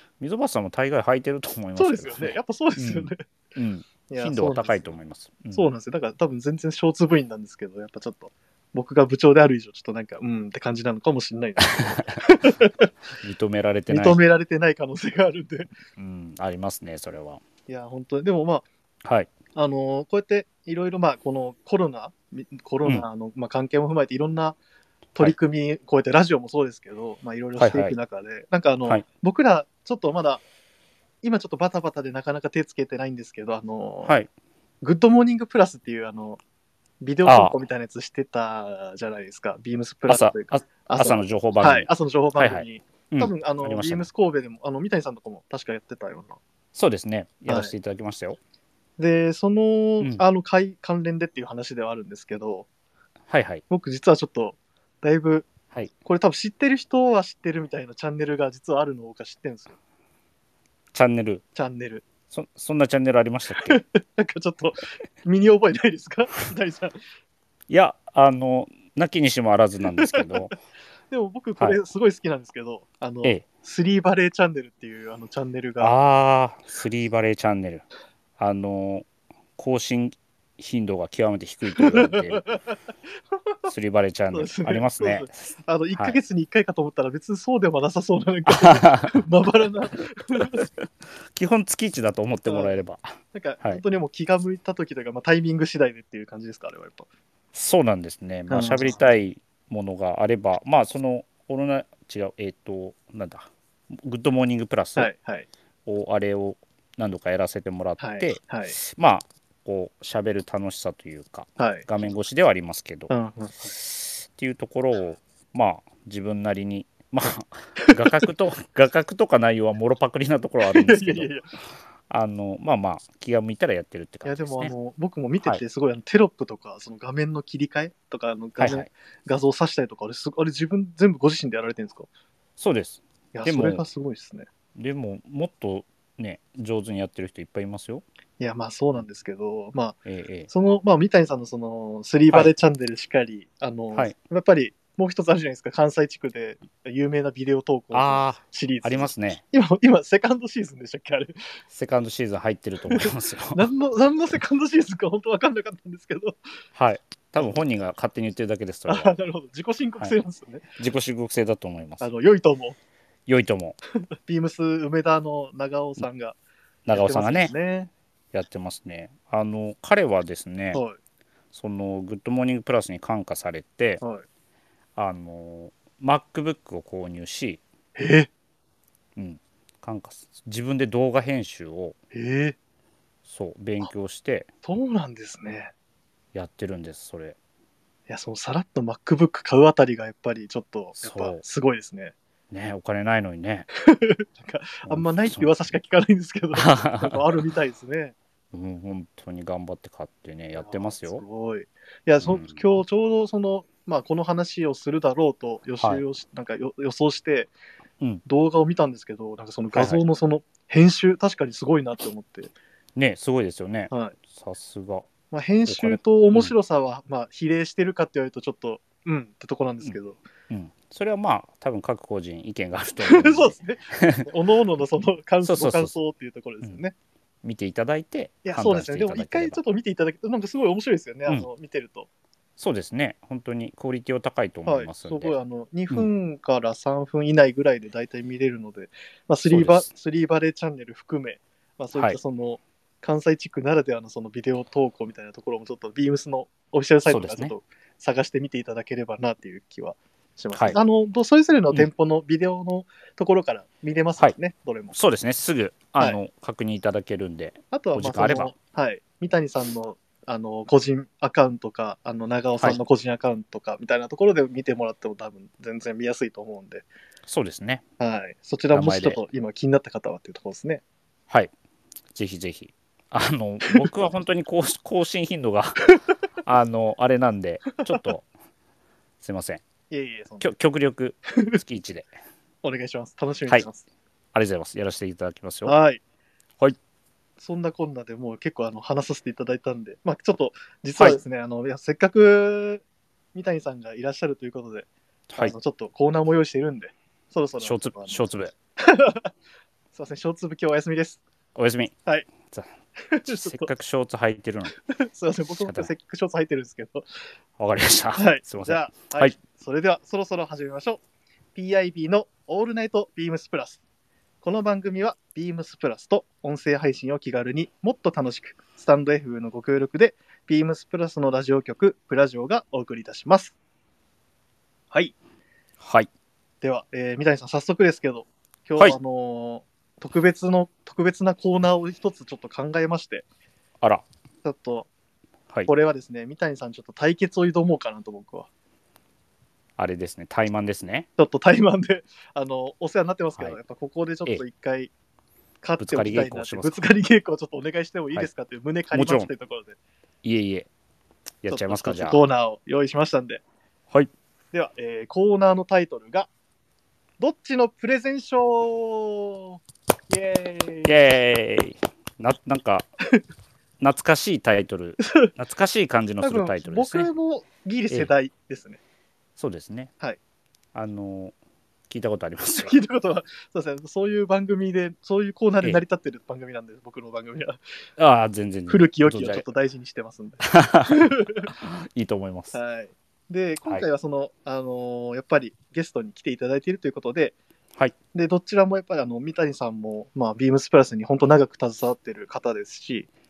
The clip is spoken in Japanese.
溝端さんも大概履いてると思いますそうけでどすよね。やっぱそうですよね。うん。いや頻度は高いと思いいます。ます。そうなんですよ。だから多分全然ショーツ部員なんですけど、やっぱちょっと。僕が部長である以上、ちょっとなんか、うんって感じなのかもしれないな。うん認められてない。認められてない可能性があるんで。うん、ありますね、それは。いや、本当に。でもまあ、はい。あのーこうやっていろいろまあこのコロナみコロナのまあ関係も踏まえていろんな取り組み、こうやってラジオもそうですけどまあいろいろしていく中で、なんかあの、はい僕らちょっとまだ今ちょっとバタバタでなかなか手つけてないんですけどあのー、はい。グッドモーニングプラスっていうあのビデオ投稿みたいなやつしてたじゃないですかビームスプラス朝という、かあ朝の情報番組。はい、朝の情報番組、はいうん多分あのありましビたーねムス神戸でもあの三谷さんとかも確かやってたようなそうですね。やらせていただきましたよ。でその,、うんあの会関連でっていう話ではあるんですけどはいはい。僕実はちょっとだいぶはい。これ多分知ってる人は知ってるみたいなチャンネルが実はあるのか知ってるんですよチャンネル。チャンネルそそんなチャンネルありましたっけなんかちょっ と身に覚えないですか大さんいや、あの、なきにしもあらずなんです けど、でも僕これすごい好きなんですけど、あのええ。スリーバレーチャンネルっていうあのチャンネルがああ、スリーバレーチャンネル。あの、更新頻度が極めて低いと言われて いるスリーバレーチャンネそうですねル。ありますねそう。あの1はいヶ月に1回かと思ったら別にそうでもなさそうななんかまばらなな基本月一だと思ってもらえれば。んかはい本当にもう気が向いた時というか、まあ、タイミング次第でっていう感じですかあれはやっぱそうなんですね。まあ、うん喋りたいものがあれば、まあ、その、オロナ、違う、えっ、と、なんだ、グッドモーニングプラスはいはいを、あれを何度かやらせてもらって、はいはいまあ、こう、喋る楽しさというか、はい画面越しではありますけど、うっんうんていうところを、まあ、自分なりに、まあ、 画角と、画角とか内容はもろパクリなところはあるんですいけやいどやい、やあの、まあまあ、気が向いたらやってるってい感やじでですもあね。の僕も見ててすごいあのテロップとかその画面の切り替えとかあの画は面いはい。画像を挿したりとかあれすあれ自分全部ご自身でやられてるんですかそうです。いやでもそれがすごいですねでももっとね上手にやってる人いっぱいいますよ。いやまあそうなんですけどまあええええ、そのまあ三谷さんのそのスリーバレーチャンネルしかり、あの、はいやっぱりもう一つあるじゃないですか関西地区で有名なビデオ投稿のああシリーズありますね。今今セカンドシーズンでしたっけあれ セカンドシーズン入ってると思いますよ。何の何のセカンドシーズンか本当わかんなかったんですけどはい。多分本人が勝手に言ってるだけですそれ あはなるほど自己申告制なんですよね、自己申告制だと思いますあ。の良いと思う良いともビームス梅田の長尾さんが、長尾さんがやっねてますよね。やってますね。あの彼はですね、はそのグッドモーニングプラスに感化されてい。、はい。あの MacBook を購入し、えうん、感化す自分で動画編集をえー、そう勉強してそうなんですね。やってるんですそれ。いや、そのさらっと MacBook 買うあたりがやっぱりちょっと、やっそぱうすごいですね。ねお金ないのにね。 なんか、あんまないって噂しか聞かないんですけど、なんかあるみたいですね。 うん、本当に頑張って買ってね、やってますあーよす。ごい。いや、そ、うん今日ちょうどその、まあ、この話をするだろうと予習をし、なんかよ予想してうん、動画を見たんですけど、なんかその画像はいのその編集、確かにすごいなって思って。ね、すごいですよね。はい。さすが。まあ、編集と面白さは、まあ、比例してるかって言われるとちょっとうんってとこなんですけど、うん。それはまあ、多分各個人意見があると思 うそうのでで、すねおのおののその感そ想ごうそうそう感想っていうところですよね、見ていただいて、いや判そう断でしすねてでもいただ一けれ回ちょばっ。と見ていただけるとなんかすごい面白いですよね、うんあの見てるとそうですね。本当にクオリティは高いと思はいいますすんごで。いあの2分から3分以内ぐらいで大体見れるので、まあ、スリーバそうスリーバレーチャンネル含め、まあ、そういっはたいその、関西地区ならではのそのビデオ投稿みたいなところもちょっとビームスのオフィシャルサイトからそうちょでっすねと探してみていただければなっていう気はします、はいあのどそれぞれの店舗のビデオのところから見れますよね、どれもそうですね。すぐ、あの、確認いただけるんで。あとはおまあ時その間あればはい、三谷さんのあの個人アカウントかあの長尾さんの個人アカウントかみたいなところで見てもらっても多分全然見やすいと思うんでそうですね。はい。そちらも名し前ちょでっと今気になった方はっていうところですね。はい。ぜひぜひ。あの、 僕は本当に更新更新頻度が、 あの、あれなんで、ちょっと、すいません。いえいえ、そんなきょ極力、月一で。お願いします。楽しみにします。ありがとうございます。やらせていただきますよ。はい。はい。そんなこんなでもう結構あの話させていただいたんで、まあちょっと実はですね、あのいやせっかく三谷さんがいらっしゃるということで、はいあ。のちょっとコーナーも用意しているんで、そろそろ小粒あの、小粒。すいません、小粒今日お休みです。 おや すみ。はいざ。ちょっせっとかくショーツ履いてるのに。すいません、僕も今日せっかくショーツ入ってるんですけど、わかりまし た。はい、すいまじせん。ゃあ、はいはいそれではそろそろ始めましょう。PIB のオールナイトビームスプラス。この番組はビームスプラスと音声配信を気軽にもっと楽しく、スタンド F のご協力で、ビームスプラスのラジオ局、プラジオがお送りいたします。はい。はい。では、えー三谷さん、早速ですけど、今日ははいあのー特別の、特別なコーナーを一つちょっと考えまして、あら。ちょっと、はいこ。れはですね、三谷さんちょっと対決を挑もうかなと僕は。あれですね。怠慢ですね。ちょっと怠慢で、 あの、お世話になってますけど、はいやっぱここでちょっと一回、勝っておきたいなって、ぶぶつつかり稽古をちょっとお願いしてもいいですかっていう胸借りまもすちろんというところで、いえいえ。やっちゃいますか、ちじょゃっとあ。コーナーを用意しましたんで。はい。では、えーコーナーのタイトルが、どっちのプレゼンショーイエーイイエーイ。な、なんか、懐かしいタイ トル。懐かしい感じの多する分タイトルですね僕。もギリ世代ですね。そうですね。はい。あの、聞いたことありますよ。 聞いたことは、そうですね、そういう番組で、そういうコーナーで成り立ってる番組なんで、僕の番組は。ああ、全然。古き良きを存ちょじっと大事にしてますんで。上げいいと思います。はい。で、今回はその、あのーやっぱりゲストに来ていただいているということで、はい。で、どちらもやっぱりあの、三谷さんも、まあ、ビームスプラスに本当長く携わってる方ですし、